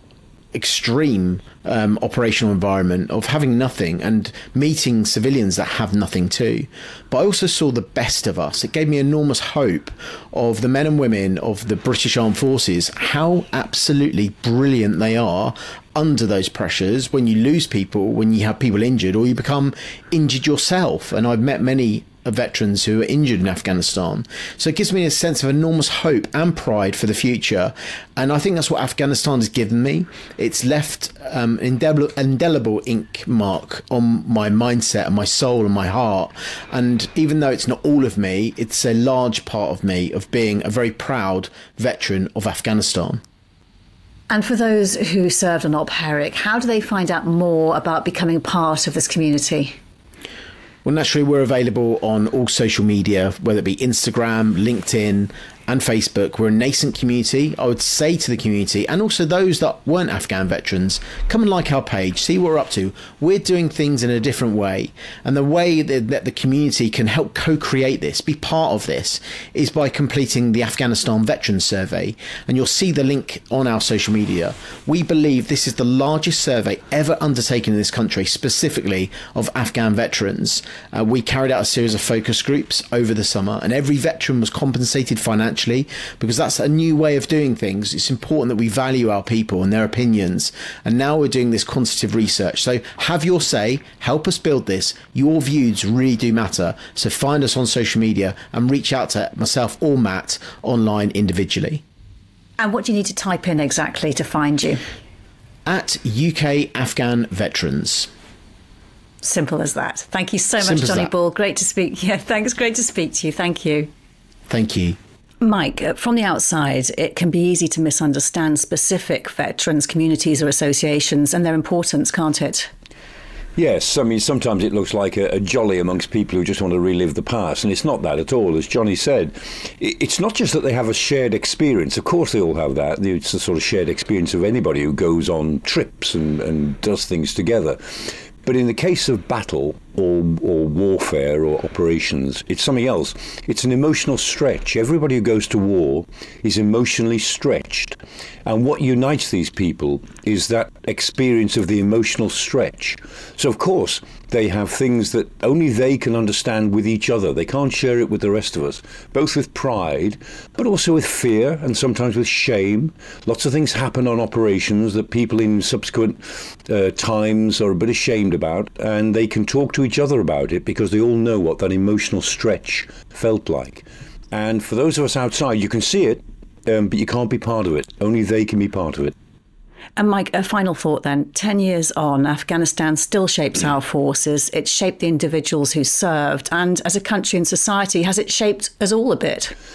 extreme um, operational environment of having nothing and meeting civilians that have nothing too. But I also saw the best of us. It gave me enormous hope of the men and women of the British Armed Forces, how absolutely brilliant they are under those pressures when you lose people, when you have people injured, or you become injured yourself. And I've met many veterans who are injured in Afghanistan. So it gives me a sense of enormous hope and pride for the future. And I think that's what Afghanistan has given me. It's left um, indelible, indelible ink mark on my mindset and my soul and my heart. And even though it's not all of me, it's a large part of me of being a very proud veteran of Afghanistan. And for those who served on Op Herrick, how do they find out more about becoming part of this community? Well, naturally, we're available on all social media, whether it be Instagram, LinkedIn, and Facebook. We're a nascent community. I would say to the community and also those that weren't Afghan veterans, come and like our page, see what we're up to. We're doing things in a different way. And the way that the community can help co create this, be part of this, is by completing the Afghanistan Veterans Survey. And you'll see the link on our social media. We believe this is the largest survey ever undertaken in this country, specifically of Afghan veterans. Uh, we carried out a series of focus groups over the summer, and every veteran was compensated financially because that's a new way of doing things. It's important that we value our people and their opinions. And now we're doing this quantitative research. So have your say, help us build this. Your views really do matter. So find us on social media and reach out to myself or Matt online individually. And what do you need to type in exactly to find you? At UK Afghan Veterans. Simple as that. Thank you so much, Jonny Ball. Great to speak. Yeah, thanks. Great to speak to you. Thank you. Thank you. Mike, uh, from the outside, it can be easy to misunderstand specific veterans communities or associations and their importance, can't it? Yes, I mean, sometimes it looks like a, a, jolly amongst people who just want to relive the past, and it's not that at all. As Jonny said, it's not just that they have a shared experience. Of course, they all have that. It's the sort of shared experience of anybody who goes on trips and, and does things together. But in the case of battle or, or warfare or operations, it's something else. It's an emotional stretch. Everybody who goes to war is emotionally stretched. And what unites these people is that experience of the emotional stretch. So, of course, they have things that only they can understand with each other. They can't share it with the rest of us, both with pride, but also with fear and sometimes with shame. Lots of things happen on operations that people in subsequent uh, times are a bit ashamed about, and they can talk to each other about it because they all know what that emotional stretch felt like. And for those of us outside, you can see it, um, but you can't be part of it. Only they can be part of it. And Mike, a final thought then. 10 years on, Afghanistan still shapes our forces. It's shaped the individuals who served. And as a country and society, has it shaped us all a bit?